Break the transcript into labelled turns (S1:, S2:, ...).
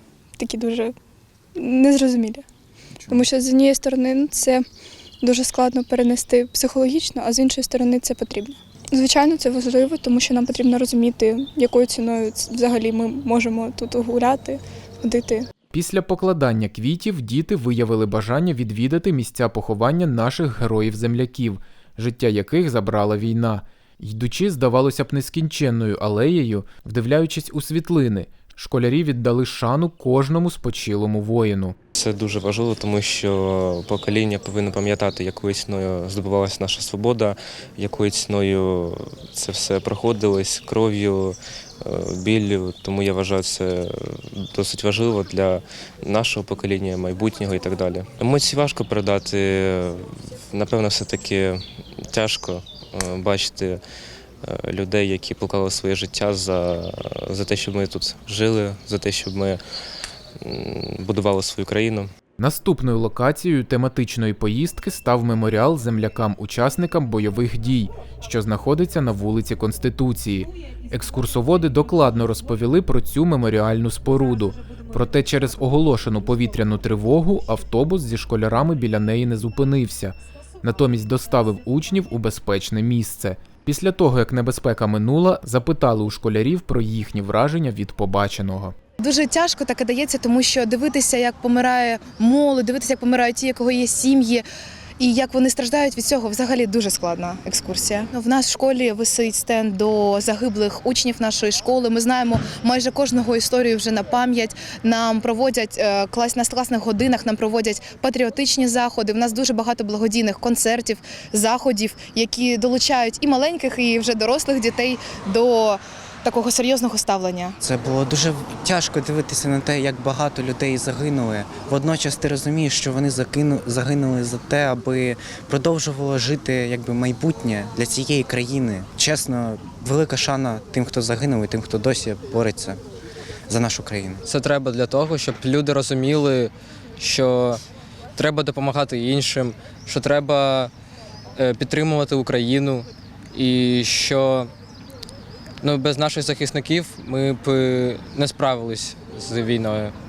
S1: такі дуже незрозумілі. Тому що з однієї сторони це дуже складно перенести психологічно, а з іншої сторони це потрібно. Звичайно, це важливо, тому що нам потрібно розуміти, якою ціною взагалі ми можемо тут гуляти, ходити.
S2: Після покладання квітів діти виявили бажання відвідати місця поховання наших героїв-земляків, життя яких забрала війна. Йдучи, здавалося б, нескінченною алеєю, вдивляючись у світлини, школярі віддали шану кожному спочилому воїну.
S3: Це дуже важливо, тому що покоління повинно пам'ятати, якою ціною здобувалася наша свобода, якою ціною це все проходилось кров'ю, е, біллю. Тому я вважаю це досить важливо для нашого покоління, майбутнього і так далі. Емоції важко передати. Напевно, все-таки тяжко е, бачити е, людей, які поклали своє життя за, за те, щоб ми тут жили, за те, щоб ми будували свою країну.
S2: Наступною локацією тематичної поїздки став меморіал землякам-учасникам бойових дій, що знаходиться на вулиці Конституції. Екскурсоводи докладно розповіли про цю меморіальну споруду. Проте через оголошену повітряну тривогу автобус зі школярами біля неї не зупинився. Натомість доставив учнів у безпечне місце. Після того, як небезпека минула, запитали у школярів про їхні враження від побаченого.
S4: Дуже тяжко таке дається, тому що дивитися, як помирає молодь, дивитися, як помирають ті, у кого є сім'ї, і як вони страждають від цього, взагалі дуже складна екскурсія. В нас в школі висить стенд до загиблих учнів нашої школи. Ми знаємо майже кожного історію вже на пам'ять. Нам проводять е, клас на класних годинах, нам проводять патріотичні заходи. В нас дуже багато благодійних концертів, заходів, які долучають і маленьких, і вже дорослих дітей до такого серйозного ставлення.
S5: Це було дуже тяжко дивитися на те, як багато людей загинули. Водночас ти розумієш, що вони закину, загинули за те, аби продовжувало жити якби майбутнє для цієї країни. Чесно, велика шана тим, хто загинув, і тим, хто досі бореться за нашу країну.
S6: Це треба для того, щоб люди розуміли, що треба допомагати іншим, що треба е, підтримувати Україну, і що ну, без наших захисників ми б е, не справились з війною.